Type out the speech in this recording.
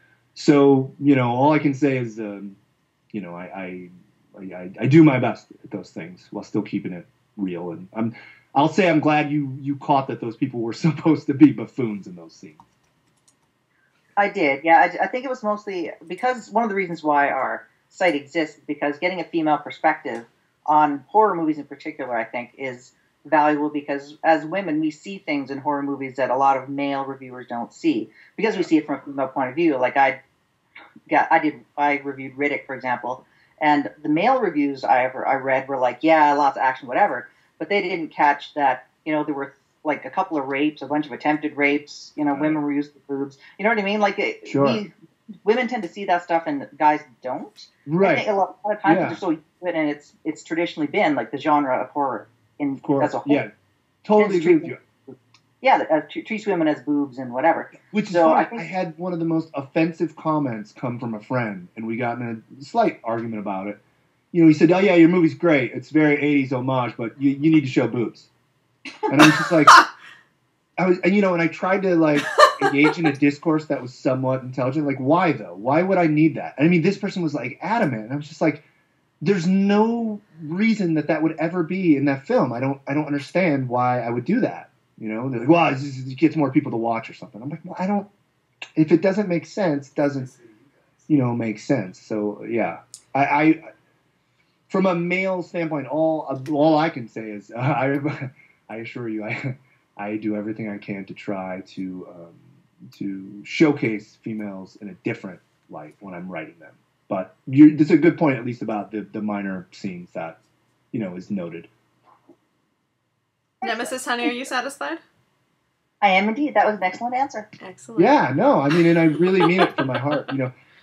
So you know, all I can say is, um, you know, I, I, I I do my best at those things while still keeping it real. And I'm I'll say I'm glad you you caught that those people were supposed to be buffoons in those scenes. I did, yeah. I, I think it was mostly because one of the reasons why our site exists because getting a female perspective on horror movies in particular, I think, is valuable because as women we see things in horror movies that a lot of male reviewers don't see because we see it from a female point of view. Like I got, I did, I reviewed Riddick, for example, and the male reviews I ever I read were like, yeah, lots of action, whatever, but they didn't catch that you know there were like a couple of rapes, a bunch of attempted rapes. You know, Right. women were used for boobs. You know what I mean? Like it, Sure. we, women tend to see that stuff and guys don't. Think Right. a lot, of times Yeah. they're so used to it, and it's it's traditionally been like the genre of horror in Of course. as a whole. Yeah. Totally agree with you. yeah, uh, t- treats women as boobs and whatever. Which is So, funny. I I, had one of the most offensive comments come from a friend, and we got in a slight argument about it. You know, he said, "Oh yeah, your movie's great. It's very '80s homage, but you, you need to show boobs." And I was just like, I was, and you know, and I tried to like engage in a discourse that was somewhat intelligent. Like, why though? Why would I need that? I mean, this person was like adamant, and I was just like, "There's no reason that that would ever be in that film. I don't, I don't understand why I would do that." You know, they're like, well, it's just, it gets more people to watch or something. I'm like, well, I don't. If it doesn't make sense, doesn't you know make sense? So yeah, I, I from a male standpoint, all all I can say is uh, I I assure you, I I do everything I can to try to um, to showcase females in a different light when I'm writing them. But you there's a good point, at least about the the minor scenes that you know is noted. Nemesis, honey, are you satisfied? I am indeed. That was an excellent answer. Excellent. Yeah, no, I mean, and I really mean it from my heart. You know,